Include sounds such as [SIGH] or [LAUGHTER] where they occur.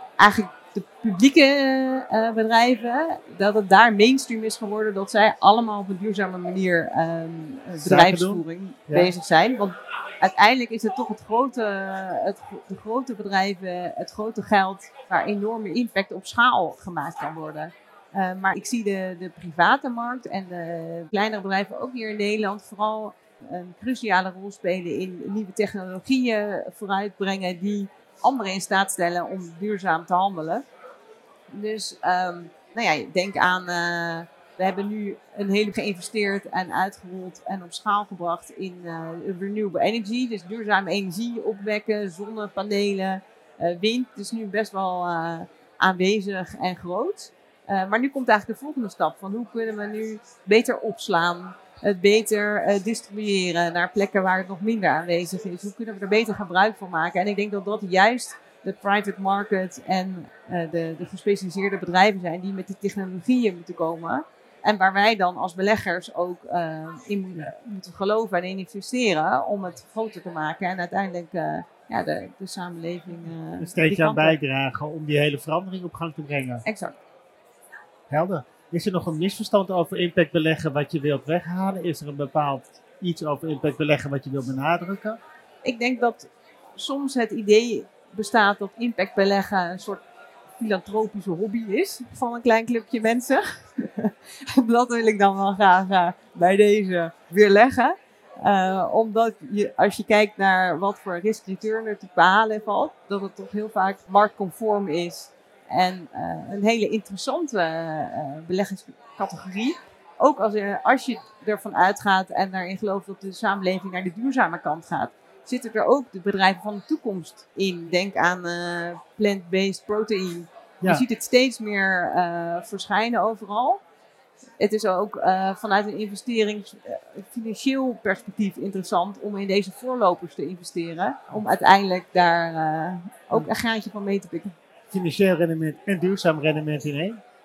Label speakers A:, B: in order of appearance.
A: eigenlijk de publieke uh, bedrijven, dat het daar mainstream is geworden, dat zij allemaal op een duurzame manier um, bedrijfsvoering ja. bezig zijn. Want uiteindelijk is het toch het grote, het, de grote bedrijven, het grote geld, waar enorme impact op schaal gemaakt kan worden. Uh, maar ik zie de, de private markt en de kleinere bedrijven ook hier in Nederland vooral een cruciale rol spelen in nieuwe technologieën vooruitbrengen die anderen in staat stellen om duurzaam te handelen. Dus um, nou ja, denk aan, uh, we hebben nu een hele geïnvesteerd en uitgerold en op schaal gebracht in uh, renewable energy. Dus duurzame energie opwekken, zonnepanelen, uh, wind. Is nu best wel aanwezig en groot. Maar nu komt eigenlijk de volgende stap van hoe kunnen we nu beter opslaan, het beter uh, distribueren naar plekken waar het nog minder aanwezig is. Hoe kunnen we er beter gebruik van maken? En ik denk dat dat juist de private market en uh, de, de gespecialiseerde bedrijven zijn die met die technologieën moeten komen. En waar wij dan als beleggers ook uh, in moeten, geloven en in investeren om het groter te maken en uiteindelijk ja, de, de samenleving.
B: een steeds aan bijdragen om die hele verandering op gang te brengen.
A: Exact.
B: Is er nog een misverstand over impact beleggen wat je wilt weghalen? Is er een bepaald iets over impact beleggen wat je wilt benadrukken?
A: Ik denk dat soms het idee bestaat dat impact beleggen een soort filantropische hobby is van een klein clubje mensen. [LAUGHS] dat wil ik dan wel graag uh, bij deze weerleggen. Uh, omdat je, als je kijkt naar wat voor risk-return er te behalen valt, dat het toch heel vaak marktconform is en uh, een hele interessante uh, beleggingscategorie. Ook als, er, als je ervan uitgaat en daarin gelooft dat de samenleving naar de duurzame kant gaat, zitten er ook de bedrijven van de toekomst in. Denk aan uh, plant-based protein. Ja. Je ziet het steeds meer verschijnen overal. Het is ook vanuit een investerings financieel perspectief interessant om in deze voorlopers te investeren. Om uiteindelijk daar ook een graantje van mee te pikken
B: financieel rendement en duurzaam rendement in één.